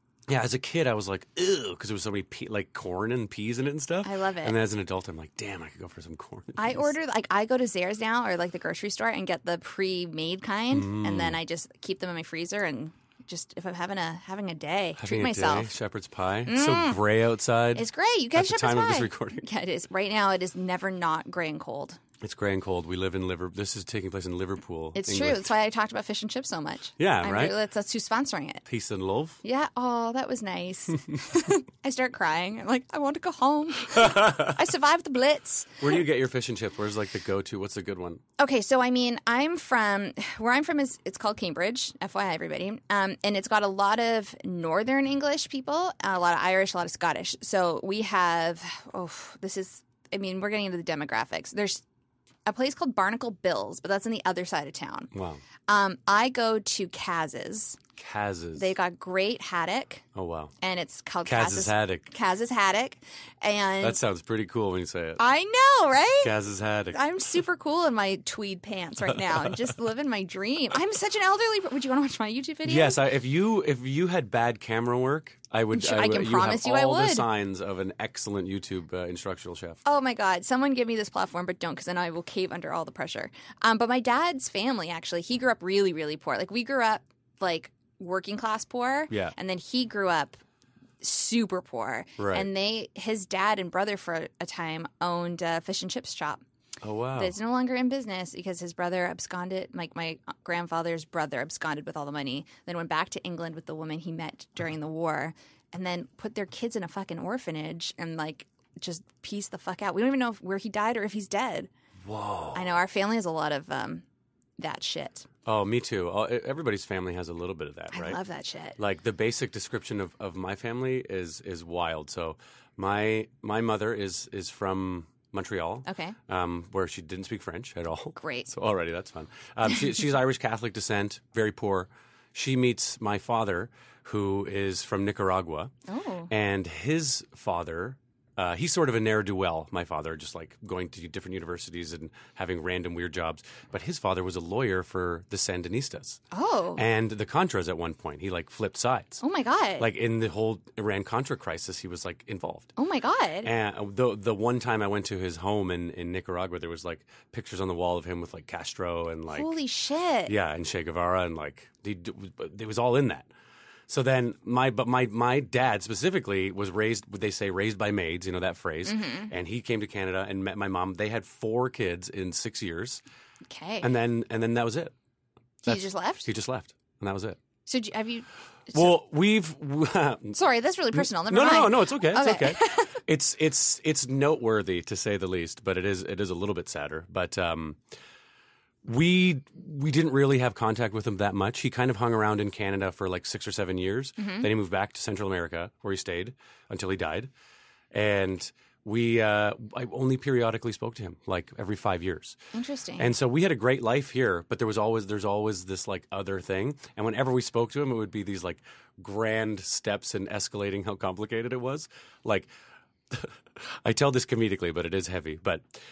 yeah, as a kid, I was like, ew, because there was so many pe- like corn and peas in it and stuff. I love it. And then as an adult, I'm like, damn, I could go for some corn. and I peas. order like I go to Zares now or like the grocery store and get the pre-made kind, Mm. and then I just keep them in my freezer and just if I'm having a having a day, Having treat a myself. Mm. Day, shepherd's pie. It's so gray outside. It's great. You guys At the shepherd's time pie. of this recording. Yeah, it is. Right now, it is never not gray and cold. It's gray and cold. We live in Liverpool. This is taking place in Liverpool. It's England. true. That's why I talked about fish and chips so much. Yeah, I'm right? really- that's, that's who's sponsoring it. Peace and love. Yeah. Oh, that was nice. I start crying. I'm like, I want to go home. I survived the blitz. Where do you get your fish and chip? Where's like the go-to? What's the good one? Okay, so I mean, I'm from where I'm from is it's called Cambridge, FYI, everybody, um, and it's got a lot of Northern English people, a lot of Irish, a lot of Scottish. So we have, oh, this is, I mean, we're getting into the demographics. There's a place called Barnacle Bills, but that's on the other side of town. Wow, Um, I go to Kaz's. Kaz's. They got great haddock, oh wow, and it's called Kaz's haddock. Kaz's haddock, and That sounds pretty cool when you say it. I know, right? Kaz's haddock. I'm super cool in my tweed pants right now, just living my dream. I'm such an elderly. Would you want to watch my YouTube video? Yes, I, if you if you had bad camera work, I would. Sure, I would- can you promise have you I all the would. signs of an excellent YouTube uh, instructional chef. Oh my God! Someone give me this platform, but don't, because then I will cave under all the pressure. Um, but my dad's family actually, he grew up really, really poor. Like we grew up like working class poor. Yeah. And then he grew up super poor. Right. And they, his dad and brother, for a time owned a fish and chips shop. Oh wow, that's no longer in business because his brother absconded like my grandfather's brother absconded with all the money then went back to england with the woman he met during the war and then put their kids in a fucking orphanage and like just piece the fuck out we don't even know if, where he died or if he's dead whoa. i know our family has a lot of um that shit Oh, me too. All, e- everybody's family has a little bit of that, I right? love that shit. Like the basic description of, of my family is is wild. So my my mother is is from Montreal. Okay. Um, where she didn't speak French at all. Great. So already that's fun. Um, she, she's Irish Catholic descent, very poor. She meets my father, who is from Nicaragua. Oh. And his father, uh, he's sort of a ne'er do well, my father, just like going to different universities and having random weird jobs. But his father was a lawyer for the Sandinistas Oh. and the Contras at one point. He like flipped sides. oh my god. Like in the whole Iran Contra crisis, he was like involved. oh my god. And uh, the the one time I went to his home in, in Nicaragua, there was like pictures on the wall of him with like Castro and like Holy shit. yeah, and Che Guevara, and like he, d- it was all in that. So then my but my my dad specifically was raised. Would they say raised by maids? You know that phrase. Mm-hmm. And he came to Canada and met my mom. They had four kids in six years, Okay. and then and then that was it. he that's- just left. He just left, and that was it. so do you- have you? well, we've Sorry, that's really personal. Never no, mind. no, no, no. It's okay. It's Okay. okay. it's it's it's noteworthy to say the least, but it is it is a little bit sadder. But um, we we didn't really have contact with him that much. He kind of hung around in Canada for like six or seven years. Mm-hmm. Then he moved back to Central America, where he stayed until he died. And we uh, I only periodically spoke to him, like every five years. Interesting. And so we had a great life here, but there was always there's always this like other thing. And whenever we spoke to him, it would be these like grand steps and escalating how complicated it was. Like I tell this comedically, but it is heavy. But